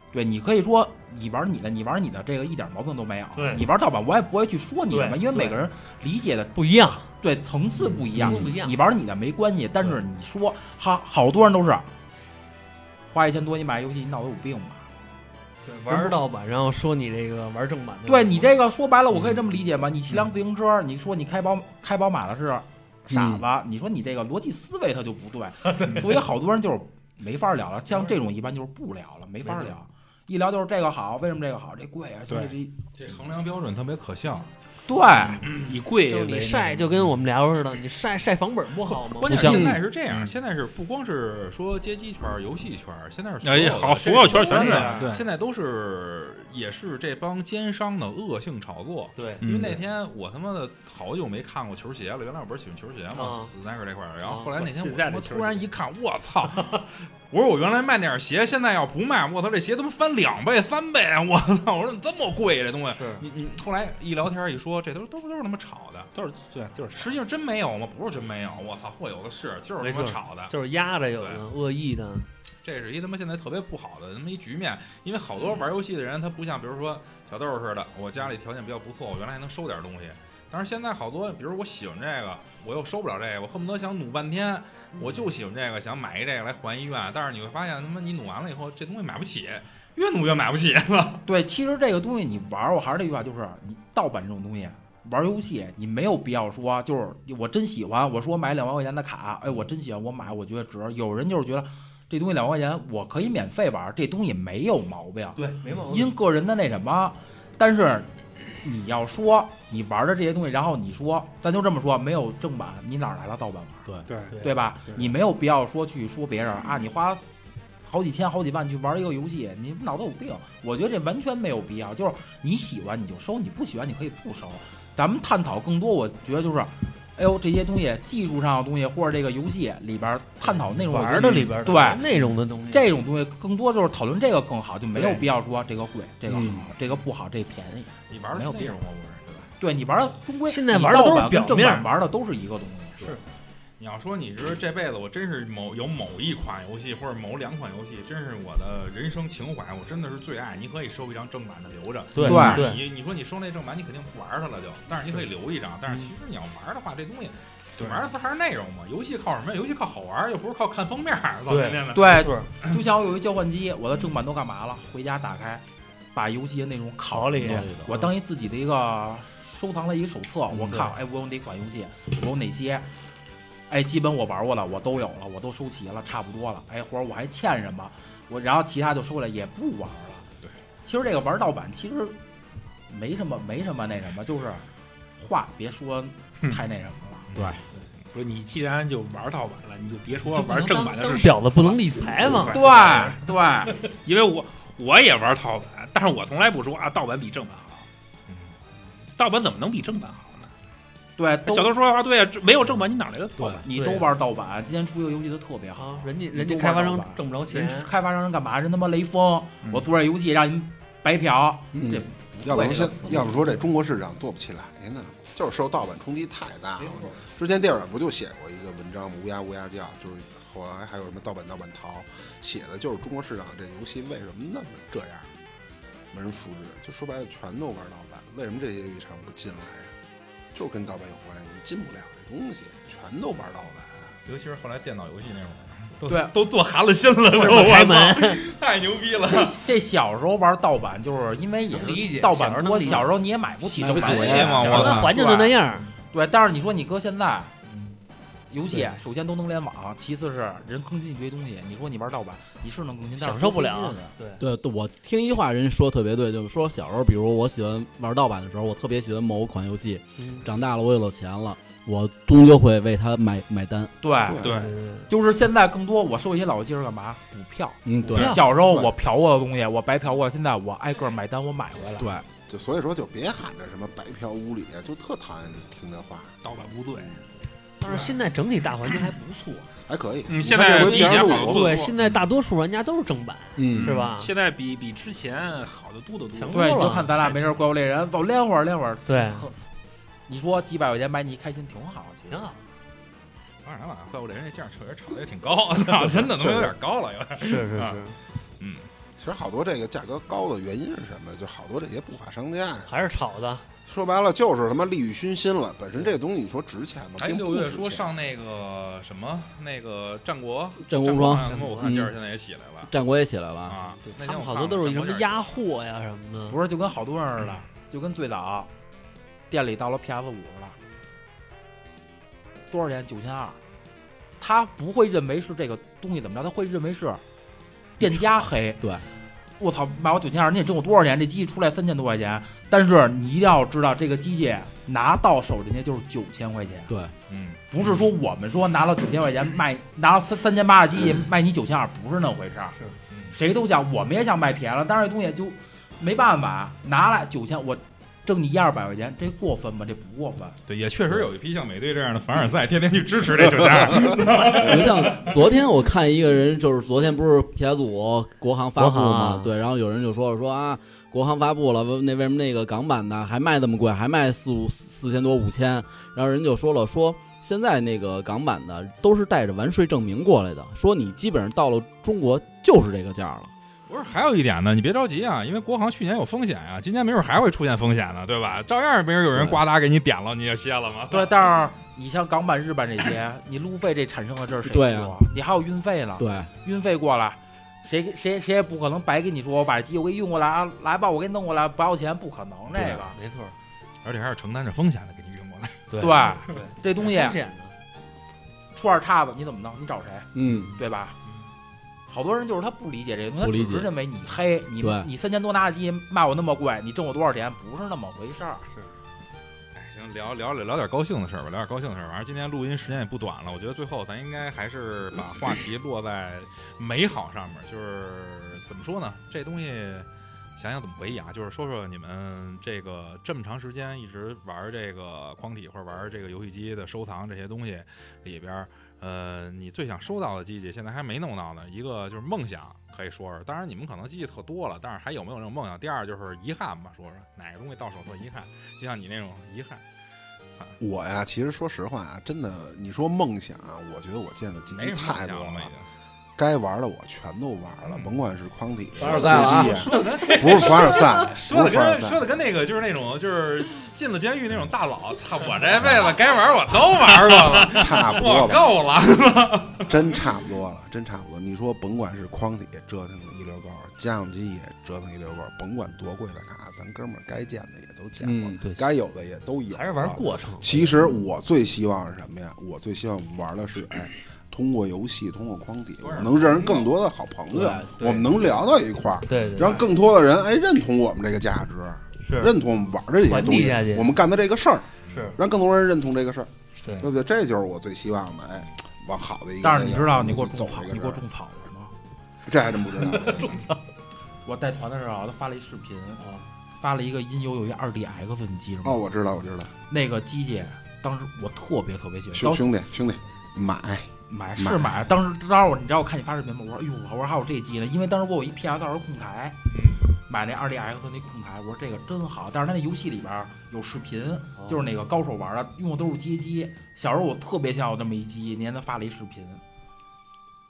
对你可以说你玩你的，你玩你的，这个一点毛病都没有。对你玩盗版我也不会去说你什么，对因为每个人理解的不一样，对嗯层次不一样。不一样你玩你的没关系，但是你说好好多人都是花一千多你买游戏，你脑子有病吧？玩盗版，然后说你这个玩正版的，对你嗯这个说白了，我可以这么理解吧？你骑辆自行车，你说你开宝开宝马的是傻子，你说你这个逻辑思维它就不 对，所以好多人就是没法聊了。像这种一般就是不聊了，没法没聊，一聊就是这个好，为什么这个好？这贵啊，兄弟，这衡量标准特别可笑。这对。以贵嗯就是为你那晒个就跟我们聊似的，你晒晒房本不好吗？关键不像现在是这样，嗯现在是不光是说街机圈、游戏圈，现在是哎的好这所有圈个全是东这西样啊对现在都是也是这帮奸商的恶性炒作。对，因为嗯那天我他妈的好久没看过球鞋了，原来我不是喜欢球鞋嘛啊，sneaker 这块儿。然啊后后来那天我嗯现在他的妈球鞋突然一看，我操！我说我原来卖那点鞋，现在要不卖，我操，这鞋他妈翻两倍、三倍！我操！我说怎么这么贵这东西？是你你后来一聊天一说，这都都都是他妈炒的，都是对，就是实际上真没有吗？不是真没有，我操，货有的是，就是没他妈错炒的。就是压着有的恶意的，这是一他妈现在特别不好的那么一局面，因为好多玩游戏的人，他不像比如说小豆似的，我家里条件比较不错，我原来还能收点东西，但是现在好多，比如我喜欢这个，我又收不了这个，我恨不得想努半天，我就喜欢这个，想买一这个来还一愿，但是你会发现他妈你努完了以后，这东西买不起，越努越买不起。 对，其实这个东西你玩儿，我还是这句话，就是你盗版这种东西，玩儿游戏你没有必要说，就是我真喜欢，我说买两万块钱的卡，哎，我真喜欢，我买，我觉得值。有人就是觉得这东西两万块钱我可以免费玩儿，这东西没有毛病，对，没毛因个人的那什么，但是。你要说你玩的这些东西，然后你说，咱就这么说，没有正版，你哪儿来的盗版玩？对对吧？你没有必要说去说别人啊，你花好几千、好几万去玩一个游戏，你脑子有病。我觉得这完全没有必要。就是你喜欢你就收，你不喜欢你可以不收。咱们探讨更多，我觉得就是，哎呦，这些东西技术上的东西，或者这个游戏里边探讨内容玩的里边儿的对内容的东西，这种东西，更多就是讨论这个更好，就没有对必要说这个贵、这个好、嗯这个不好、这便宜。你玩的没有内必要容吗？不是，对吧？对你玩的终归，现在你玩的都是盗版跟表正面版玩的都是一个东西。你要说你是这辈子我真是某有某一款游戏或者某两款游戏，真是我的人生情怀，我真的是最爱。你可以收一张正版的留着，对对但是你你说你收那正版，你肯定不玩它了就，但是你可以留一张。但是其实你要玩的话，这东西。玩的还是内容嘛，游戏靠什么？游戏靠好玩，又不是靠看封面。老对天天的，对没，错就像我有一交换机，我的正版都干嘛了？回家打开，把游戏的内容拷里嗯拷里头我当一自己的一个收藏的一个手册。我看，哎，我有哪款游戏，我有哪些，哎，基本我玩过了，我都有了，我都收齐了，差不多了。哎，或者我还欠什么，我然后其他就收来，也不玩了。对，其实这个玩盗版其实没什么，没什么那什么，就是话别说太那什么了。对，不是你既然就玩盗版了，你就别说就不能玩正版的当是婊子不能立牌嘛。对 对对。因为我我也玩盗版，但是我从来不说啊，盗版比正版好。嗯盗版怎么能比正版好呢？对，都小豆说的话对啊，这没有正版你哪来的盗版？你都玩盗版，今天出一个游戏都特别好啊，，人家人都家开玩发盗商版挣不着人钱，开发商人干嘛？人他妈雷锋，我做这游戏让您白嫖，嗯这要不然会这现个要不说这中国市场做不起来呢，就是受盗版冲击太大了。之前电影不就写过一个文章吗？乌鸦乌鸦叫，就是后来还有什么盗版盗版淘，写的就是中国市场这游戏为什么那么这样，没人复制，就说白了全都玩盗版，为什么这些游戏厂不进来呀？就是跟盗版有关系，你进不了这东西，全都玩盗版。尤其是后来电脑游戏那会儿，都对都做寒了心了，都开门。 太牛逼了。这这小时候玩盗版，就是因为也能理是解盗小版时候能多，理解小时候你也买不起正版买不游起戏嘛小时我 操候的那环境就那样，对，但是你说你搁现在，嗯游戏首先都能联网，其次是人更新一堆东西，你说你玩盗版，你是能更新，但是享受不了多费劲啊对，对，对我听一话人说特别对，就是说小时候，比如我喜欢玩盗版的时候，我特别喜欢某款游戏，长大了我有了钱了，我终究会为它买买单。啊对，对就是现在更多我收一些老游戏是干嘛？补票。嗯，对对，小时候我嫖过的东西，我白嫖过，现在我挨个买单，我买回来。对，就所以说，就别喊着什么白嫖无理，就特讨厌听这话，盗版无罪。但是现在整体大环境还不错，还可以。嗯你现看在这回理 P 解 S 好多五，对，现在大多数玩家都是正版，嗯是啊吧？现在比比之前好的多得强多。多了对，你就看咱俩没事儿怪物猎人，我练会儿练会儿。对，呵你说几百块钱买你开心挺好，其实挺好。当然了，怪物猎人这价确实炒的也挺高，操，真的他妈有点高了，有点。是是啊其实好多这个价格高的原因是什么？就好多这些不法商家呀，还是炒的，说白了就是他妈利欲熏心了。本身这东西你说值钱吗？哎，并六不月值说钱。上那个什么那个战国，战国无双战国我看嗯劲儿现在也起来了战国也起来了啊，啊。那他天们我好看多都了是什战国劲么儿压货呀什么的。不是就跟好多人似的，嗯就跟最早店里到了 PS 五了，多少钱？九千二。他不会认为是这个东西怎么着，他会认为是店家黑。对，我操，卖我九千二，你得挣我多少钱？这机器出来三千多块钱，但是你一定要知道，这个机器拿到手人家就是九千块钱。对，嗯，不是说我们说拿了九千块钱卖，拿了三三千八的机器卖你九千二，嗯不是那回事儿。是嗯谁都想，我们也想卖便宜了，但是这东西就没办法，拿来九千，我挣你一二百块钱，这过分吗？这不过分。对，也确实有一批像美队这样的凡尔赛，天天去支持这九千 二。 你像昨天我看一个人，就是昨天不是 PS 五国行发布国行嘛啊，对，然后有人就说说啊，国行发布了，那为什么那个港版的还卖这么贵，还卖四五四千多五千？然后人就说了，说现在那个港版的都是带着完税证明过来的，说你基本上到了中国就是这个价了。不是，还有一点呢，你别着急啊，因为国行去年有风险啊，今年没准还会出现风险呢，对吧？照样没准有人对呱嗒给你点了，你就歇了嘛。对，但是你像港版、日版这些，你路费这产生了这是谁对付啊啊？你还有运费呢，对，运费过来，谁给谁谁也不可能白给你说我把机我给你运过来啊，来吧，我给你弄过来，不要钱，不可能这对个。没错，而且还是承担着风险的，给你运过来。对对，这东西风险的出二岔子，你怎么弄？你找谁？嗯，对吧？好多人就是他不理解这些东西，不他理解只是认为你黑，你对你三千多拿的机卖我那么贵，你挣我多少钱？不是那么回事儿。哎，行，聊聊聊点高兴的事儿吧，聊点高兴的事儿。反正今天录音时间也不短了，我觉得最后咱应该还是把话题落在美好上面，就是怎么说呢？这东西想想怎么维牙，就是说说你们这个这么长时间一直玩这个框体或者玩这个游戏机的收藏这些东西里边儿，呃，你最想收到的机器，现在还没弄到的一个就是梦想。可以说说，当然你们可能机器特多了，但是还有没有那种梦想？第二就是遗憾吧，说说哪个东西到手算遗憾，就像你那种遗憾，我呀，其实说实话啊，真的，你说梦想啊，我觉得我见的机没器什么太想多了嘛已了经，该玩的我全都玩了，嗯甭管是筐体、街凡尔赛了啊机啊，不是凡尔赛，说不的是凡尔跟说赛。的跟那个就是那种就是进了监狱那种大佬，操！我这辈子该玩我都玩过 了，差不多我吧，够了。真差不多了，真差不多。你说甭管是筐体折腾一溜够，家用机也折腾一溜够，甭管多贵的卡，咱哥们儿该见的也都见过，嗯该有的也都有了，还是玩过程。其实我最希望是什么呀？我最希望玩的是，哎，通过游戏，通过筐体，我能认识更多的好朋友对，对我们能聊到一块儿，对对，让更多的人哎认同我们这个价值，是认同我们玩的这些传东递下去西，我们干的这个事儿，是让更多人认同这个事儿，对对不对？这就是我最希望的，哎，往好的一个。但是你知那道你个给我走种草，这个你给我事儿种草了吗？这还真不 知道。我带团的时候，他发了一视频，啊发了一个音游有一二 DX，你记着吗？哦，我知道，我知道，那个机器，当时我特别特别喜欢，兄当时兄弟兄弟，买买买是买，当时当时我你知道我看你发视频吗？我说哎呦，我说还有这机呢，因为当时我有一 PS 二控台，嗯买那二 DX 那控台，我说这个真好，但是它那游戏里边儿有视频，哦就是那个高手玩的，用的都是街机。小时候我特别想有那么一机，那天他发了一视频，